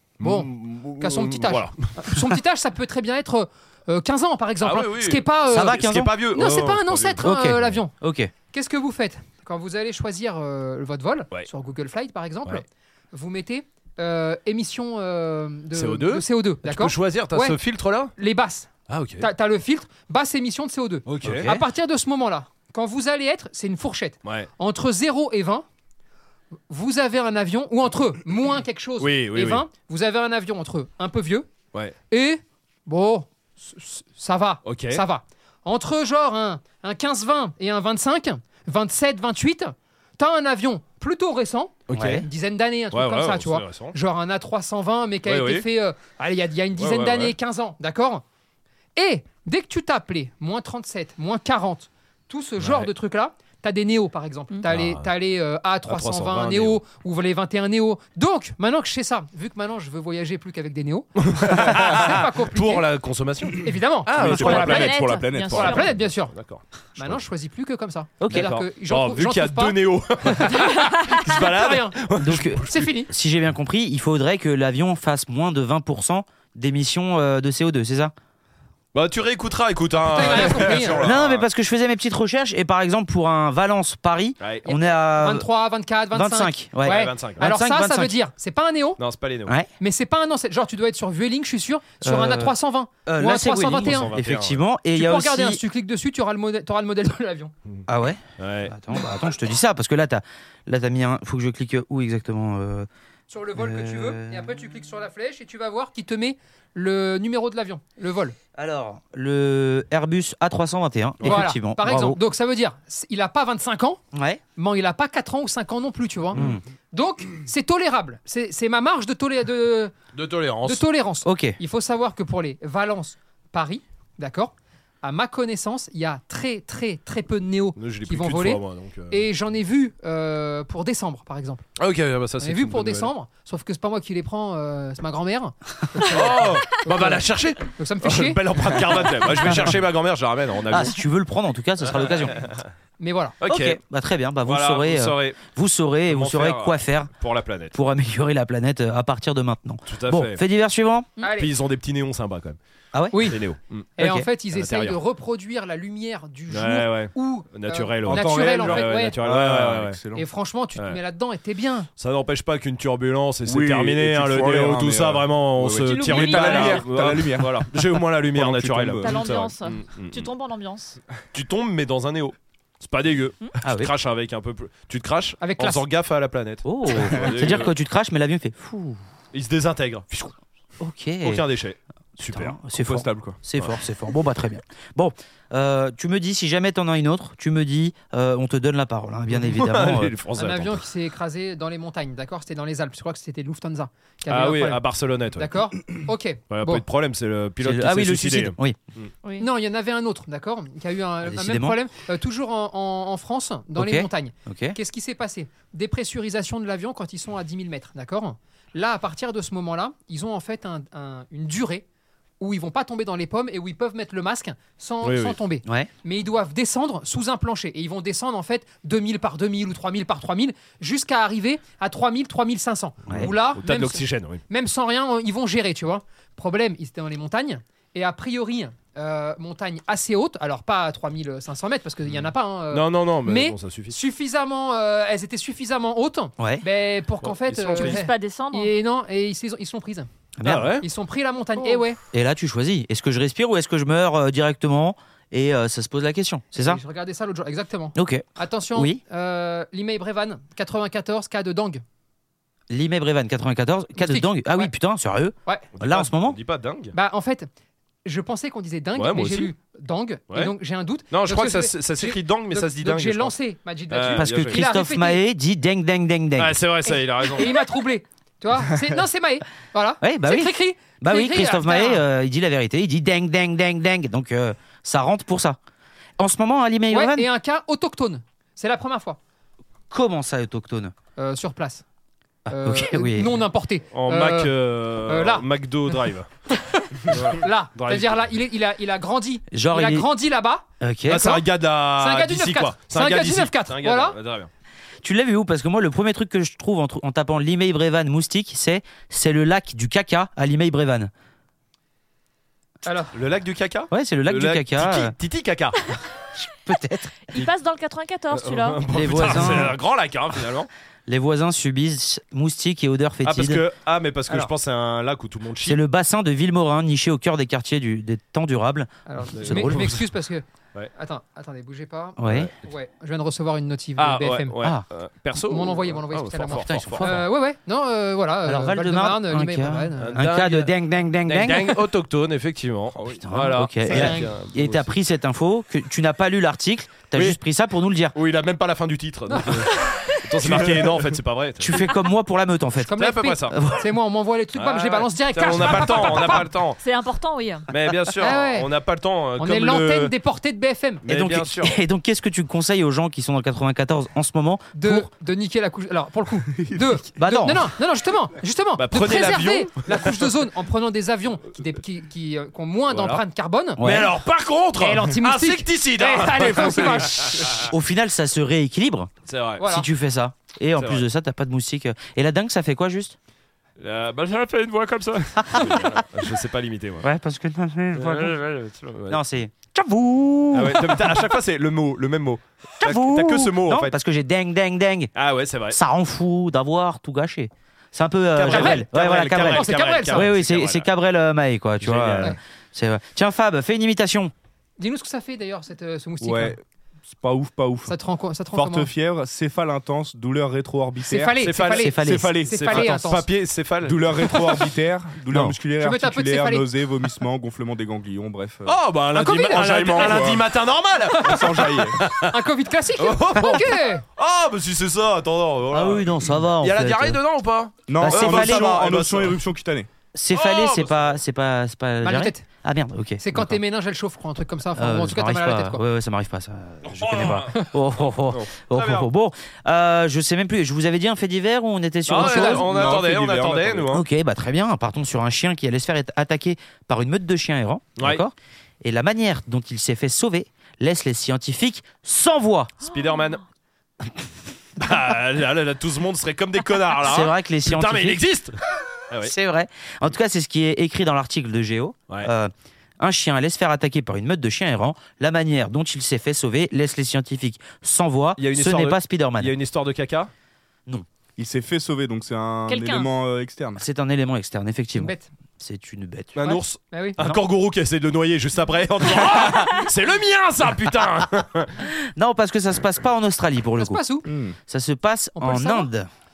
Bon, Mm, qu'à son petit âge. voilà. son petit âge, ça peut très bien être euh, 15 ans, par exemple. Ah hein, oui, oui. Ce qui est pas. euh, Ça va, Ce 15 qui est ans pas vieux. Non, c'est Oh, pas un vieux. ancêtre, Ok. hein, euh, l'avion. Ok. Qu'est-ce que vous faites quand vous allez choisir euh, votre vol Ouais. sur Google Flight par exemple Ouais. Vous mettez euh, émission euh, de CO2. de CO2 Tu d'accord peux choisir, t'as Ouais. ce filtre là Les basses. Ah ok. T'as t'as le filtre basse émission de CO2. Ok. Ok. À partir de ce moment-là, quand vous allez être, c'est une fourchette, Ouais. entre 0 et 20, vous avez un avion, ou entre moins quelque chose Oui, oui, et oui. 20, vous avez un avion entre un peu vieux Ouais. et bon, c- c- ça va. Ok. Ça va. Entre genre un, un 15-20 et un 25, 27-28, t'as un avion plutôt récent, Ok. Ouais. une dizaine d'années, un truc Ouais, comme ouais, ça, ouais, tu vois. c'est récent. Genre un A320, mais qui a Ouais, été ouais. fait euh, allez, il y, a- il y a une dizaine ouais, d'années, ouais. 15 ans, d'accord Et dès que tu tapes les moins 37, moins 40, tout ce genre Ouais. de trucs-là, t'as des Néo par exemple. Mhm. T'as les, Ah. t'as les euh, A320 A320 Néo, Néo. ou les 21 Néo. Donc, maintenant que je sais ça, vu que maintenant je veux voyager plus qu'avec des Néo, c'est pas compliqué. Pour la consommation. Évidemment. Ah, Mais ok. Pour la planète, pour la Planète, planète. bien pour Pour la la planète. planète, bien sûr. D'accord. Maintenant, je choisis plus que comme ça. Ok. C'est-à-dire D'accord. que j'en Oh, trouve- vu j'en qu'il y a trouve pas, deux Ah, néos qui se c'est baladent. rien. Donc, euh, C'est fini. si j'ai bien compris, il faudrait que l'avion fasse moins de 20% d'émissions euh, de CO2, c'est ça Bah tu réécouteras, écoute. Hein, Putain, il a rien compris, hein. Voilà. Non, non, mais parce que je faisais mes petites recherches et par exemple pour un Valence-Paris, Ouais. on est Euh, à 23, 24, 25. 25, ouais. Ouais, Ouais. 25. Alors ça, 25. ça veut dire, c'est pas un néo, Non, c'est pas les néos. Ouais. mais c'est pas un ancêtre. Genre, tu dois être sur vieux ligne, je suis sûr, sur un Euh, A320. Euh, Ou un là, c'est Wheeling, 321. effectivement. Et il Tu y peux a aussi. regarder, hein, si tu cliques dessus, tu auras le modèle, t'auras le modèle de l'avion. Ah ouais. Ouais. Attends, bah, attends, je te dis ça parce que là, t'as, là, t'as mis un. Faut que je clique où exactement euh, Sur le vol que tu veux, et Euh. après tu cliques sur la flèche et tu vas voir qui te met le numéro de l'avion, le vol. Alors, le Airbus A321. Voilà, Effectivement. Par Bravo. exemple, donc ça veut dire, c- il a pas 25 ans, Ouais. mais il a pas 4 ans ou 5 ans non plus, tu vois. Mm. Donc, c'est tolérable. C'est c'est ma marge de, tolé- de, De de tolérance. tolérance. Ok. Il faut savoir que pour les Valence-Paris, d'accord À ma connaissance, il y a très, très, très peu de néo. Je l'ai Qui pris vont qu'une voler. fois, moi, donc, euh. Et j'en ai vu euh, pour décembre, par exemple. Ah, ok, bah, ça J'en c'est. ai une vu bonne pour nouvelle. décembre, sauf que c'est pas moi qui les prends, euh, c'est ma grand-mère. Oh Bah, bah, la chercher Donc ça me fait chier. Belle empreinte carbone. t'as. Bah, je vais chercher ma grand-mère, je la ramène en Ah, avion. si tu veux le prendre, en tout cas, ce sera l'occasion. Mais voilà. Ok. Bah, très bien. Bah, vous Voilà, saurez, vous euh, saurez vous saurez, et vous comment saurez faire, quoi faire pour la planète. pour améliorer la planète euh, à partir de maintenant. Tout à Bon, fait. fait divers suivant. Puis Allez. ils ont des petits néons sympas quand même. Oui. Les néons. Mm. Et Ok. en fait, À ils essayent de l'intérieur. reproduire la lumière du jour Ouais, ouais. ou euh, Naturel, ouais. naturel en Temps réel, fait. ouais, ouais. naturel. Ouais, Ouais, ouais, ouais, ouais. excellent. Et franchement, tu te Ouais. mets là-dedans et t'es bien. Ça n'empêche pas qu'une turbulence et c'est Oui, et terminé. tu hein, le foires les néo, reins, tout mais, ça, euh, vraiment, on ouais, se ouais. tire Mais une T'as t'as la la lumière, t'as la lumière. Voilà, j'ai au moins la lumière Pendant que tu naturelle. tombes. T'as l'ambiance. Mm, mm, Tu mm. tombes en ambiance. Tu tombes, mais dans un néo. C'est pas dégueu. Tu Ah te oui. craches avec un peu plus. Tu te craches Avec en classe. faisant gaffe à la planète. Oh. C'est-à-dire que tu te craches, mais l'avion fait. Fou. Il se désintègre. Ok. Aucun déchet. Putain, Super. C'est fort. Postable, quoi. C'est fort, c'est fort. Bon, bah très bien. Bon, euh, tu me dis si jamais t'en as une autre, tu me dis, euh, on te donne la parole, hein, bien évidemment. Les euh. Français Un attendent. avion qui s'est écrasé dans les montagnes, d'accord C'était dans les Alpes. Je crois que c'était Lufthansa. qui avait Ah un oui, problème. à Barcelonnette. Ouais. D'accord Ok. Ouais, Bon. Pas eu de problème, c'est le C'est pilote le- qui ah s'est oui, le suicidé. suicide. Oui. Oui. Non, il y en avait un autre, d'accord Qui a eu un, un même décidément. problème, euh, toujours en, en- en France, dans Ok. les montagnes. Ok. Qu'est-ce qui s'est passé Dépressurisation de l'avion quand ils sont à 10 000 mètres, d'accord Là, à partir de ce moment-là, ils ont en fait un- un- une durée où ils vont pas tomber dans les pommes et où ils peuvent mettre le masque sans, Oui, sans oui. tomber. Ouais. Mais ils doivent descendre sous un plancher et ils vont descendre en fait 2000 par 2000 ou 3000 par 3000 jusqu'à arriver à 3000, 3500. Ouais. Où là, Au tas de même, l'oxygène, oui. même sans rien, euh, ils vont gérer, tu vois. Problème, ils étaient dans les montagnes. Et a priori, euh, montagne assez haute, alors pas à 3500 mètres, parce qu'il n'y en a pas. hein, euh, Non, non, non, mais mais- bon, ça suffit. Suffisamment, euh, elles étaient suffisamment hautes Ouais. ben, pour qu'en fait. ils sont euh, Tu prises. puisses pas descendre. et non, et ils se sont- ils se sont prises. Ah, merde. Ah ouais Ils se sont pris la montagne. Oh. Et ouais. Et là, tu choisis. Est-ce que je respire ou est-ce que je meurs euh, directement Et euh, ça se pose la question, c'est ça Je regardais ça l'autre jour, exactement. Ok. Attention, Oui. euh, Limay Brevan, 94 cas de dengue. Limé Brevan 94, 4 de Moustique. dingue. Ah oui, Ouais. putain, sérieux Ouais. dit Là, pas- en ce moment On dit pas dingue. Bah en fait, je pensais qu'on disait dingue, Ouais, moi mais j'ai aussi. lu dingue, Ouais. et donc j'ai un doute. Non, Donc, je crois que ce ça, s- ça s'écrit dingue, mais donc- ça se dit donc dingue. J'ai je pense. lancé Majid Euh, là-dessus. Parce que bien joué. Christophe Il a répété. Mahé dit deng deng deng deng. Ouais, c'est vrai, ça, il a raison. Et il m'a troublé. Tu vois C'est- Non, c'est Maé. Voilà. Ah, Ouais, bah c'est oui. cri-cri. Bah C'est oui, écrit, Christophe ah, Maé, putain. euh, il dit la vérité, il dit deng deng deng deng. Donc euh, ça rentre pour ça. En ce moment, hein, Ali Meyer Ouais, et un cas autochtone. C'est la première fois comment ça autochtone euh, sur place. Euh, Ah, ok, oui. Non importé. En Euh, Mac, euh, là. McDo Drive. Là, Drive. c'est-à-dire là, il, est- il a, il a grandi. Genre, il a il est- grandi là-bas. Ok. Là, Ah, c'est un gars C'est un d'un. gars du d'ici, 9-4. quoi. C'est un gars du d'ici. 9-4, C'est un gars voilà. de- très bien. Tu l'as vu où Parce que moi, le premier truc que je trouve en, trou- en tapant Limey Brevan moustique, c'est c'est le lac du caca à Limey Brevan. Alors, Le lac du caca Ouais, c'est le lac Le du caca. Titi, euh, Titi caca. Ah, Peut-être. Il passe dans le 94, celui-là. Bon, Les putain, voisins. C'est un grand lac, hein, finalement. Les voisins subissent moustiques et odeurs fétides. Ah, parce que, ah, mais parce que Alors. je pense que c'est un lac où tout le monde chie. C'est le bassin de Villemorin, niché au cœur des quartiers du- des temps durables. alors C'est mais- drôle. je m'excuse parce que. Ouais. Attends, attendez, bougez pas. Ouais. Ouais, je viens de recevoir une notif Ah, de BFM. ouais, ouais. Ah. Euh, perso Ils m'ont ou- envoyé, ils m'ont envoyé Ah, spécialement. fort, fort, Putain, ils fort, sont fort. forts. Euh, ouais, ouais, non, euh, voilà. Alors, euh, Val-de-Marne, Val-de-Marne, un Limay, cas. Brennan. Ah, Un cas de ding ding ding Dingue, ding. dingue, autochtone, effectivement. voilà. Ah ok. Avec Dingue. un beau- Et t'as pris cette info que tu n'as pas lu l'article, t'as Oui. juste pris ça pour nous le dire. Oui, il a même pas la fin du titre. donc, euh, Attends, c'est marqué non, en fait, c'est pas vrai. Tu fais comme moi pour la meute en fait. Comme C'est à l'FP. peu près ça. C'est moi, on m'envoie les trucs, bam, Ah je les balance direct. Putain, cash, on n'a bam, pas le bam, temps, bam, on n'a bam, pas le temps. C'est important, oui. Mais bien sûr, Ah ouais. on n'a pas le temps. euh, On comme est l'antenne le- des portées de BFM. Mais et donc, bien sûr. et donc, qu'est-ce que tu conseilles aux gens qui sont dans le 94 en ce moment De, pour- de niquer la couche. Alors, pour le coup, de. Bah de- non. non, non, non, non, justement, justement. Bah, de prenez préserver l'avion. la couche de zone en prenant des avions qui, des- qui, qui, euh, qui ont moins Voilà. d'empreintes carbone. Ouais. Mais alors, par contre, Et l'anti-moustique. insecticide. Eh, hein. allez, faut que ça marche. Au final, ça se rééquilibre C'est vrai. Voilà. si tu fais ça. Et en C'est plus vrai. de ça, t'as pas de moustique. Et la dingue, ça fait quoi juste Euh, bah, j'avais fait une voix comme ça. Je sais pas limiter, moi. Ouais, parce que. Non, Non, c'est. J'avoue Euh, Ah ouais, putain, à chaque fois, c'est le mot, le même mot. T'as t'as que ce mot, Non, en fait. Parce que j'ai ding ding ding. Ah ouais, c'est vrai. Ça rend fou d'avoir tout gâché. C'est un peu. euh, Cabrel. Javel. Ouais, voilà, Cabrel. Non, c'est Cabrel, ça. Oui, oui, c'est c'est Cabrel euh, Maé, quoi. Tu vois. Génial. euh, Ouais. c'est vrai. Tiens, Fab, fais une imitation. Dis-nous ce que ça fait d'ailleurs, cette, euh, ce moustique. Ouais, c'est pas ouf, pas ouf. Ça te rend, quoi- ça te rend Forte comment fièvre, céphale intense, douleur C'est rétro-orbitaire. fallé, c'est fallé. Céphalée. Céphalée. Céphalée Attends, intense. Papier, céphale. Douleur rétro-orbitaire, douleur Non. musculaire, Je vais mettre un peu de articulaire, céphalée. nausée, vomissement, gonflement des ganglions, bref. euh, Oh, bah, un lundi, Covid, ma- un lundi- enjaillement, un lundi quoi. matin normal. on s'enjaille. Un Covid classique. Oh. ok. Ah, bah, si c'est ça, attends, non, voilà. Ah oui, non, ça va. en Il y a la fait. euh. diarrhée dedans ou pas Non, Bah, en céphalée, option- non, eh en ben, option ça- éruption cutanée. Céphalée, Oh, c'est bah, pas, c'est pas, c'est pas. Mal de diarrhée tête. Ah merde, ok. C'est quand D'accord. tes méninges elles chauffent, quoi, un truc comme ça. Enfin, Ah Euh, en tout ça cas, t'as m'arrive mal à la pas. tête, quoi. Ouais, ouais, ça m'arrive pas, ça. Je Oh connais là pas. Oh, oh, oh. Oh, Très oh, bien. oh. Bon, euh, je sais même plus. Je vous avais dit un fait divers ou on était sur Ah, autre on, chose on Non, attendait, c'est on divers, on attendait, attendait. nous. hein. Ok, bah très bien. Partons sur un chien qui allait se faire être attaqué par une meute de chiens errants. Ouais. D'accord Et la manière dont il s'est fait sauver laisse les scientifiques sans voix. Spider-Man. Oh. Bah, là, là, là, tout ce monde serait comme des connards, là. C'est hein. vrai que les Putain, mais il scientifiques. existe Ah ouais. C'est vrai. En tout cas, c'est ce qui est écrit dans l'article de Géo. Ouais. Euh, un chien allait se faire attaquer par une meute de chiens errants. La manière dont il s'est fait sauver laisse les scientifiques sans voix. Il y a une Ce histoire n'est de- pas Il y a Spider-Man. une histoire de caca Il s'est fait sauver, donc c'est un Quelqu'un. élément euh, externe. C'est un élément externe, Une effectivement. bête. C'est une bête. Un Ouais. ours Bah oui. Un kangourou qui essaie de le noyer juste après en disant Ah, C'est le mien, ça, putain Non, parce que ça se passe pas en Australie pour le Ça se coup. passe où Hmm. Ça se passe On peut le en savoir Inde.